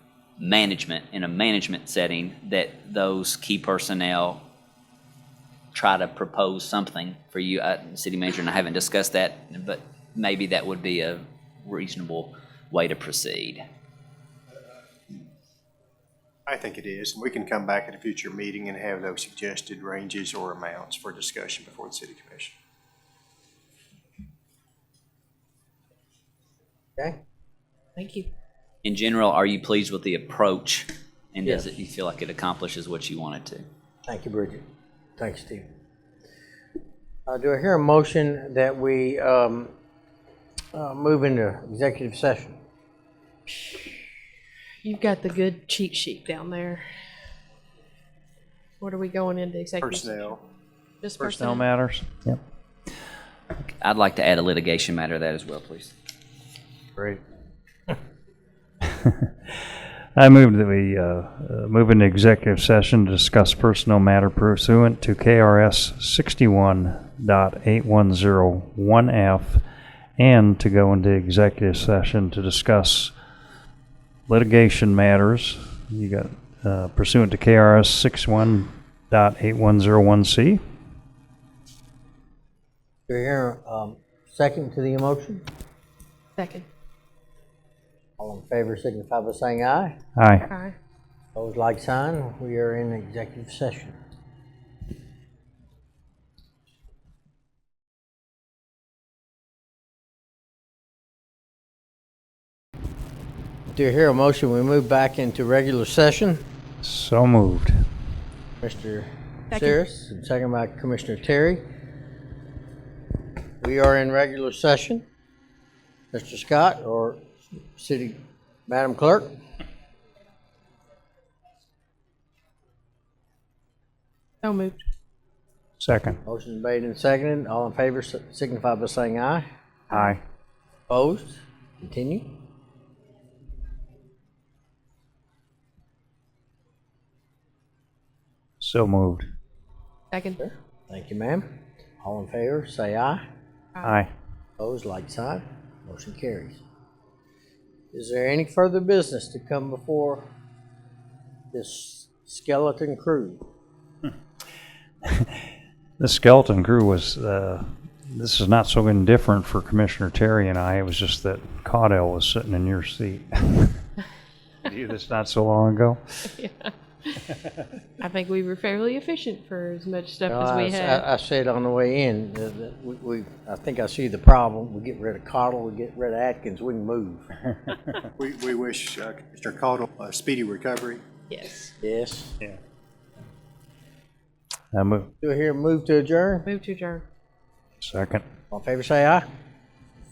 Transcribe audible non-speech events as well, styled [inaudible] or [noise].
management, in a management setting, that those key personnel try to propose something for you, uh, city manager, and I haven't discussed that, but maybe that would be a reasonable way to proceed. I think it is, and we can come back at a future meeting and have those suggested ranges or amounts for discussion before the city commission. Okay. Thank you. In general, are you pleased with the approach? And does it, Yes. you feel like it accomplishes what you want it to? Thank you, Bridget. Thanks, Steve. Uh, do I hear a motion that we, um, uh, move into executive session? You've got the good cheat sheet down there. What are we going into executive? session? Personnel, Just personnel. Personnel matters. Yep. I'd like to add a litigation matter to that as well, please. Great. I move that we uh, uh, move into executive session to discuss personnel matter pursuant to KRS 61.8101F and to go into executive session to discuss litigation matters. You got uh, pursuant to KRS 61.8101C. Do you hear um, second to the motion? Second. All in favor signify by saying aye. Aye. Aye. Opposed, like sign. We are in executive session. Do you hear a motion? We move back into regular session. So moved. Mr. Second. Cyrus, and second by Commissioner Terry. We are in regular session. Mr. Scott or City, Madam Clerk? So moved. Second. Motion made and seconded. All in favor si- signify by saying aye. Aye. Opposed? Continue. So moved. Second. Thank you, ma'am. All in favor, say aye. Aye. Opposed, like sign. Motion carries. Is there any further business to come before this skeleton crew? The skeleton crew was, uh, this is not so indifferent for Commissioner Terry and I. It was just that Caudell was sitting in your seat. [laughs] Did you hear this not so long ago? I think we were fairly efficient for as much stuff Well, as I we s- had. I, I said on the way in, uh, that we, we, I think I see the problem. We get rid of Cottle, we get rid of Atkins, we can move. we, we wish uh, Mr. Caudle a speedy recovery. Yes. Yes. I move, Do I hear a move to adjourn? Move to adjourn. second. All in favor, say aye.